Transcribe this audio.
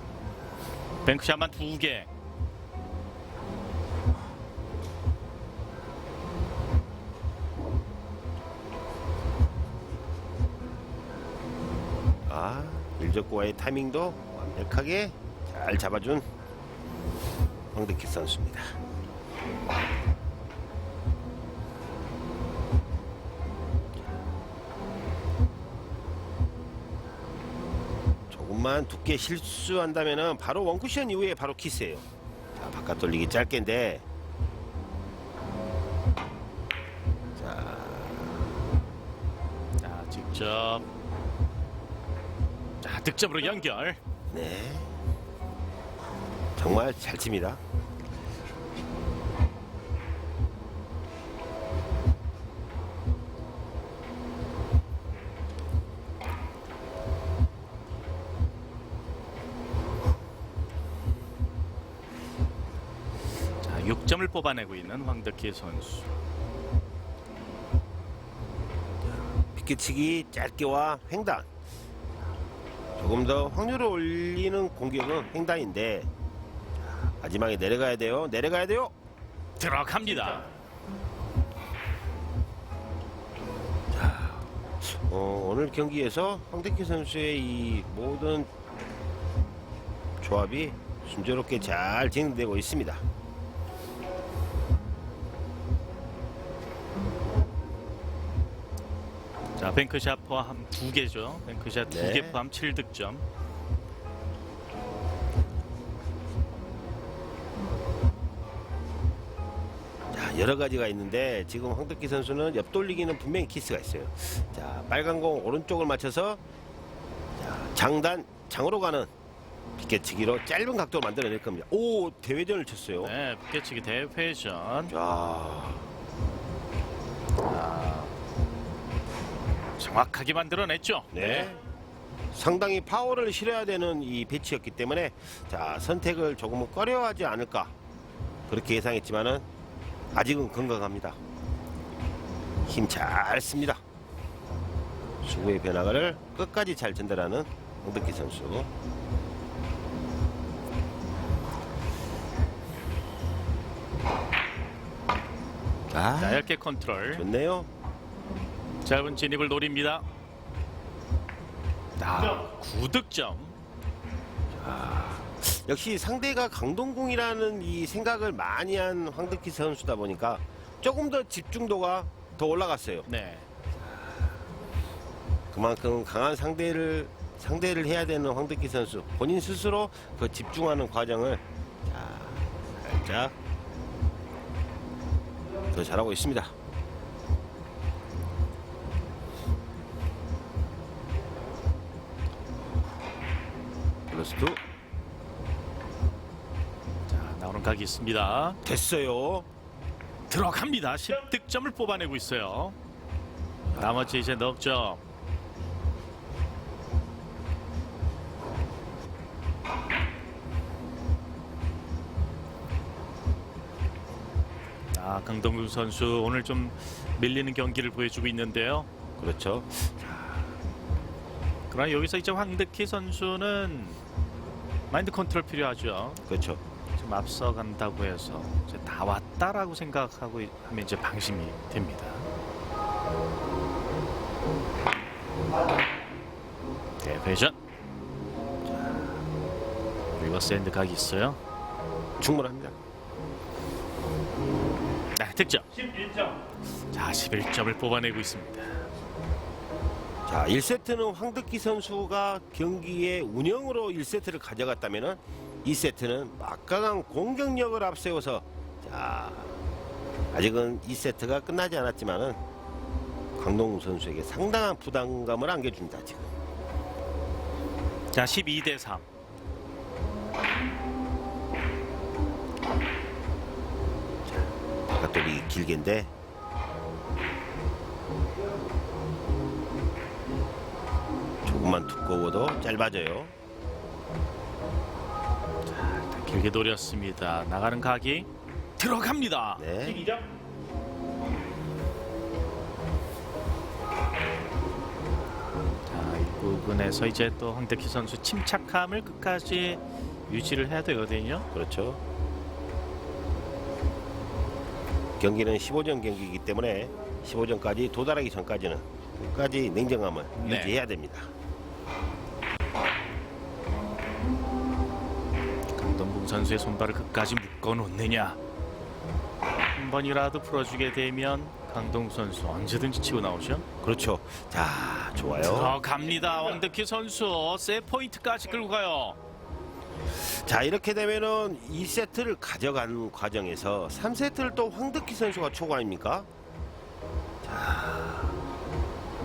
뱅크샷만 두 개. 아 일적구와의 타이밍도 완벽하게 잘 잡아준 황대키 선수입니다. 조금만 두께 실수한다면은 바로 원쿠션 이후에 바로 키스예요. 자 바깥 돌리기 짧게인데 자 자, 직접. 자, 득점으로 연결. 네. 정말 잘 칩니다. 자, 6점을 뽑아내고 있는 황덕희 선수. 비껴치기 짧게와 횡단. 조금 더 확률을 올리는 공격은 횡단인데 자, 마지막에 내려가야 돼요. 내려가야 돼요. 들어갑니다. 어, 오늘 경기에서 황대기 선수의 이 모든 조합이 순조롭게 잘 진행되고 있습니다. 자, 뱅크샷 포함 두 개죠. 뱅크샷 두개 네. 포함 7득점. 자, 여러 가지가 있는데 지금 황덕기 선수는 옆 돌리기는 분명히 키스가 있어요. 자, 빨간 공 오른쪽을 맞춰서 자, 장단 장으로 가는 비껴치기로 짧은 각도를 만들어낼 겁니다. 오 대회전을 쳤어요. 네, 피켓치기 대회전. 자, 정확하게 만들어냈죠. 네. 상당히 파워를 실어야 되는 이 배치였기 때문에 자 선택을 조금은 꺼려하지 않을까 그렇게 예상했지만은 아직은 건강합니다. 힘 잘 씁니다. 수구의 변화를 끝까지 잘 전달하는 홍덕기 선수. 아, 자, 얇게 컨트롤. 좋네요. 짧은 진입을 노립니다. 아, 9득점. 역시 상대가 강동궁이라는 이 생각을 많이 한 황덕기 선수다 보니까 조금 더 집중도가 더 올라갔어요. 네. 그만큼 강한 상대를 상대를 해야 되는 황덕기 선수 본인 스스로 그 집중하는 과정을 자, 살짝 더 잘하고 있습니다. 플러스 2 자, 나오는 각이 있습니다. 됐어요. 들어갑니다. 10득점을 뽑아내고 있어요. 나머지 이제 넉 점. 아, 강동균 선수 오늘 좀 밀리는 경기를 보여주고 있는데요. 그렇죠. 그러나 여기서 이제 황득희 선수는 마인드 컨트롤 필요하죠. 그렇죠. 좀 앞서간다고 해서 이제 다 왔다라고 생각하고 하면 이제 방심이 됩니다. 대회전. 리버스 핸드 각이 있어요. 충분합니다. 네, 득점. 11점. 자, 11점을 뽑아내고 있습니다. 자, 1세트는 황득기 선수가 경기의 운영으로 1세트를 가져갔다면은 2세트는 막강한 공격력을 앞세워서 자, 아직은 2세트가 끝나지 않았지만은 강동우 선수에게 상당한 부담감을 안겨줍니다, 지금. 자, 12 대 3. 바깥돌이 길게인데 조금만 두꺼워도 짧아져요. 자, 길게 노렸습니다. 나가는 각이 들어갑니다. 네. 12점. 자, 이 부분에서 이제 또 황덕희 선수 침착함을 끝까지 유지를 해야 되거든요. 그렇죠. 경기는 15전 경기이기 때문에 15전까지 도달하기 전까지는 끝까지 냉정함을 네. 유지해야 됩니다. 선수의 손발을 끝까지 묶어 놓느냐. 한 번이라도 풀어주게 되면 강동 선수 언제든지 치고 나오죠. 그렇죠. 자, 좋아요. 들어갑니다. 황덕희 선수 세 포인트까지 끌고 가요. 자, 이렇게 되면은 2세트를 가져간 과정에서 3세트를 또 황득기 선수가 초구 아닙니까? 자.